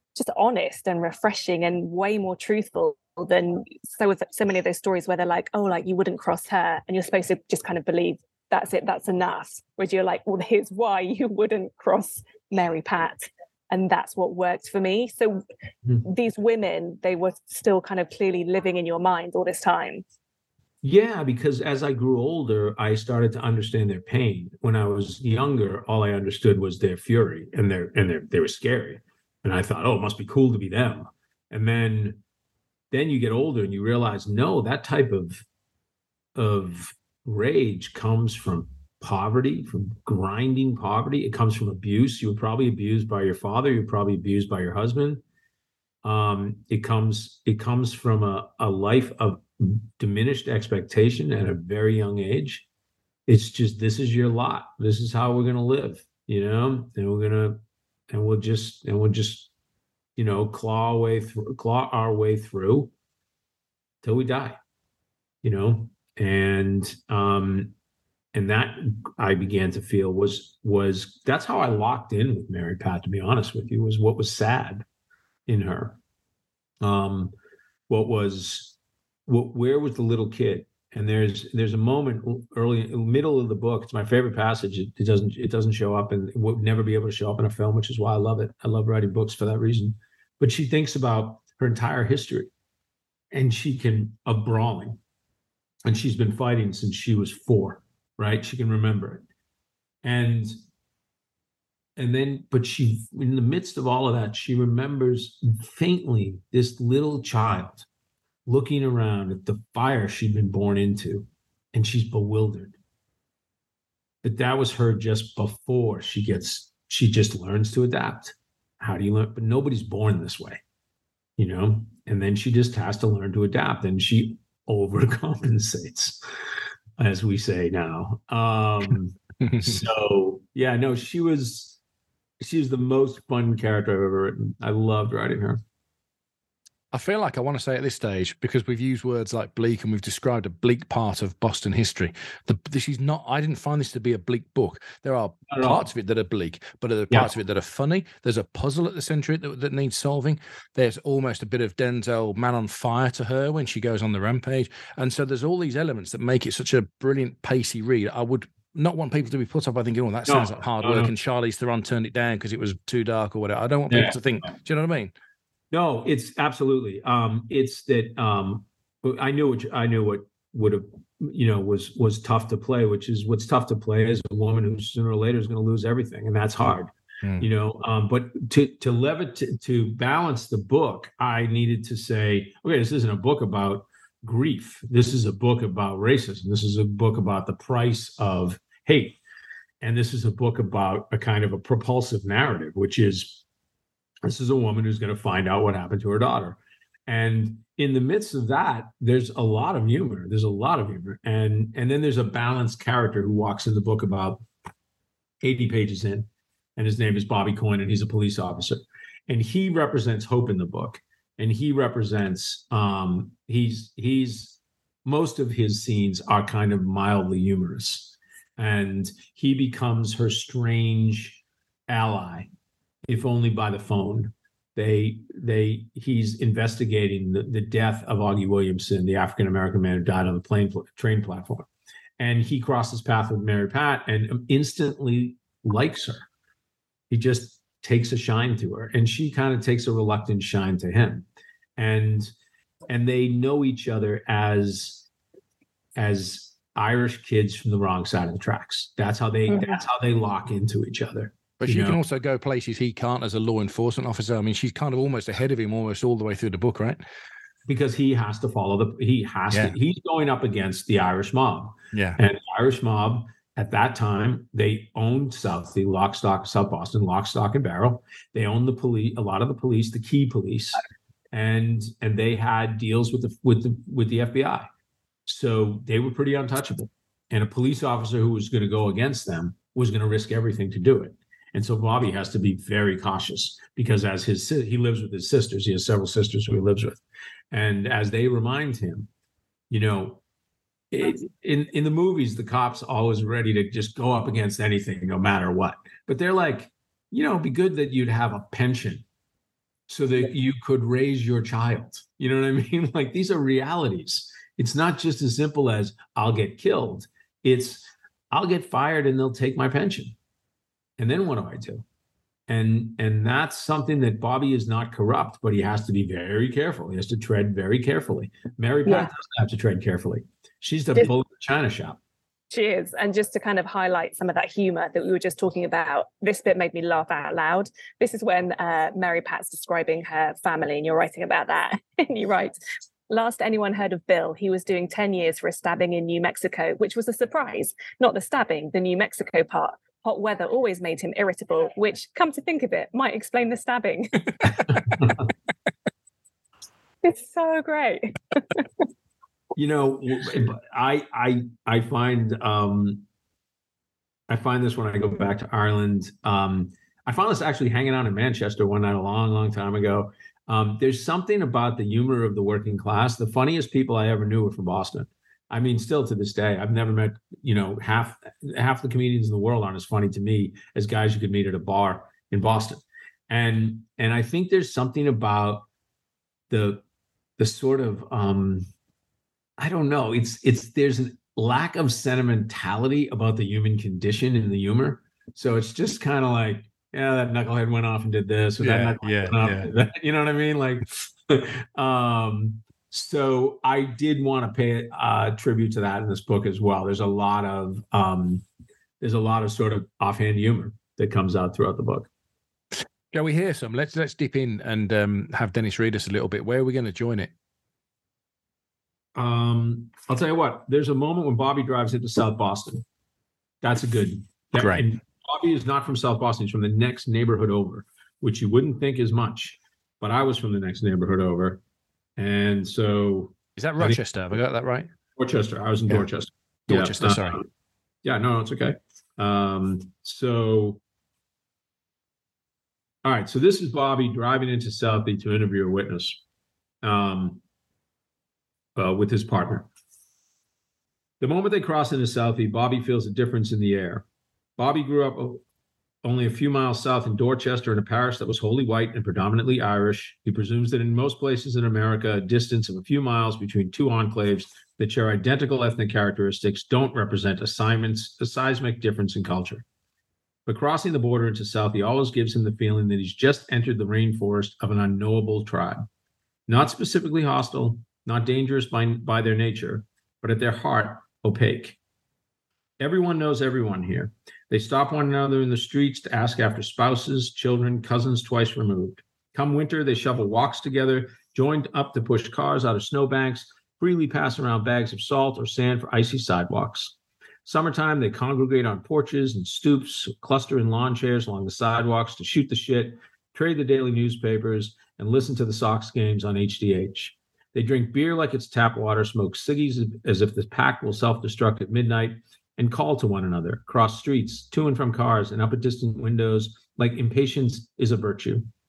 just honest and refreshing and way more truthful than so so many of those stories where they're like, oh, like you wouldn't cross her, and you're supposed to just kind of believe that's it, that's enough. Whereas you're like, well, here's why you wouldn't cross Mary Pat. And that's what worked for me. So mm-hmm. these women they were still kind of clearly living in your mind all this time. Yeah because as i grew older i started to understand their pain. When i was younger all i understood was their fury and their and their, they were scary. And i thought oh it must be cool to be them. And then then you get older and you realize no that type of of rage comes from poverty, from grinding poverty. It comes from abuse. You were probably abused by your father. You're probably abused by your husband. Um, it comes it comes from a, a life of diminished expectation at a very young age. It's just this is your lot. This is how we're gonna live, you know, and we're gonna and we'll just and we'll just you know claw away through claw our way through till we die, you know, and um and that I began to feel was was that's how I locked in with Mary Pat. To be honest with you, was what was sad in her. Um, what was what? Where was the little kid? And there's there's a moment early middle of the book. It's my favorite passage. It, it doesn't it doesn't show up and would never be able to show up in a film, which is why I love it. I love writing books for that reason. But she thinks about her entire history, and she can of brawling, and she's been fighting since she was four right? She can remember it. And and then but she in the midst of all of that she remembers faintly this little child looking around at the fire she'd been born into and she's bewildered but that was her just before she gets she just learns to adapt how do you learn but nobody's born this way you know and then she just has to learn to adapt and she overcompensates as we say now. Um, so yeah, no, she was she was the most fun character I've ever written. I loved writing her. I feel like I want to say at this stage because we've used words like bleak and we've described a bleak part of Boston history. The, this is not. I didn't find this to be a bleak book. There are parts of it that are bleak, but there are parts yeah. of it that are funny. There's a puzzle at the center of it that, that needs solving. There's almost a bit of Denzel man on fire to her when she goes on the rampage, and so there's all these elements that make it such a brilliant, pacey read. I would not want people to be put off by thinking, "Oh, that sounds no, like hard work," no. and Charlize Theron turned it down because it was too dark or whatever. I don't want people yeah. to think. Do you know what I mean? No, it's absolutely. Um, it's that um, I knew what I knew what would have you know was was tough to play, which is what's tough to play is a woman who sooner or later is going to lose everything, and that's hard. Mm. You know, um, but to to levitate to, to balance the book, I needed to say, okay, this isn't a book about grief. This is a book about racism. This is a book about the price of hate, and this is a book about a kind of a propulsive narrative, which is this is a woman who's going to find out what happened to her daughter. And in the midst of that, there's a lot of humor. There's a lot of humor. And and then there's a balanced character who walks in the book about 80 pages in, and his name is Bobby Coyne, and he's a police officer. And he represents hope in the book. And he represents um, he's he's most of his scenes are kind of mildly humorous. And he becomes her strange ally if only by the phone. They they he's investigating the, the death of Auggie Williamson, the African American man who died on the plane train platform, and he crosses path with Mary Pat and instantly likes her. He just takes a shine to her, and she kind of takes a reluctant shine to him, and and they know each other as as Irish kids from the wrong side of the tracks. That's how they mm-hmm. that's how they lock into each other. But she can also go places he can't as a law enforcement officer. I mean, she's kind of almost ahead of him almost all the way through the book, right? Because he has to follow the he has yeah. to he's going up against the Irish mob. Yeah. And the Irish mob at that time, they owned Southie, lock, stock, South Boston, lock, stock, and barrel. They owned the police, a lot of the police, the key police, and and they had deals with the with the with the FBI. So they were pretty untouchable. And a police officer who was going to go against them was going to risk everything to do it. And so Bobby has to be very cautious because as his he lives with his sisters, he has several sisters who he lives with, and as they remind him, you know, it, in in the movies, the cops always ready to just go up against anything, no matter what. But they're like, you know, it'd be good that you'd have a pension so that you could raise your child. You know what I mean? Like these are realities. It's not just as simple as I'll get killed. It's I'll get fired and they'll take my pension and then what do I do? And and that's something that Bobby is not corrupt, but he has to be very careful. He has to tread very carefully. Mary Pat yeah. doesn't have to tread carefully. She's the bull of the china shop. She is. And just to kind of highlight some of that humor that we were just talking about, this bit made me laugh out loud. This is when uh, Mary Pat's describing her family, and you're writing about that. and you write, Last anyone heard of Bill, he was doing 10 years for a stabbing in New Mexico, which was a surprise. Not the stabbing, the New Mexico part hot weather always made him irritable, which, come to think of it, might explain the stabbing. it's so great. you know, I I I find um I find this when I go back to Ireland. Um, I found this actually hanging out in Manchester one night a long, long time ago. Um, there's something about the humor of the working class. The funniest people I ever knew were from Boston. I mean, still to this day, I've never met, you know, half half the comedians in the world aren't as funny to me as guys you could meet at a bar in Boston. And and I think there's something about the the sort of um I don't know, it's it's there's a lack of sentimentality about the human condition in the humor. So it's just kind of like, yeah, that knucklehead went off and did this, or yeah, that yeah, yeah. You know what I mean? Like um so I did want to pay uh, tribute to that in this book as well. There's a lot of um, there's a lot of sort of offhand humor that comes out throughout the book. Shall we hear some? Let's let's dip in and um, have Dennis read us a little bit. Where are we going to join it? Um, I'll tell you what. There's a moment when Bobby drives into South Boston. That's a good. That, Great. And Bobby is not from South Boston. He's from the next neighborhood over, which you wouldn't think is much. But I was from the next neighborhood over, and so is that Rochester? Have I got that right? Dorchester. I was in yeah. Dorchester. Dorchester, yeah. sorry. Uh, yeah, no, it's okay. Um, so all right, so this is Bobby driving into Southie to interview a witness. um, uh, with his partner. The moment they cross into Southie, Bobby feels a difference in the air. Bobby grew up only a few miles south in Dorchester in a parish that was wholly white and predominantly Irish. He presumes that in most places in America, a distance of a few miles between two enclaves that share identical ethnic characteristics don't represent assignments, a seismic difference in culture. But crossing the border into South, he always gives him the feeling that he's just entered the rainforest of an unknowable tribe. Not specifically hostile, not dangerous by, by their nature, but at their heart, opaque. Everyone knows everyone here. They stop one another in the streets to ask after spouses, children, cousins twice removed. Come winter, they shovel walks together, joined up to push cars out of snowbanks, freely pass around bags of salt or sand for icy sidewalks. Summertime, they congregate on porches and stoops, cluster in lawn chairs along the sidewalks to shoot the shit, trade the daily newspapers, and listen to the Sox games on HDH. They drink beer like it's tap water, smoke ciggies as if the pack will self destruct at midnight, and call to one another, cross streets, to and from cars, and up at distant windows, like impatience is a virtue.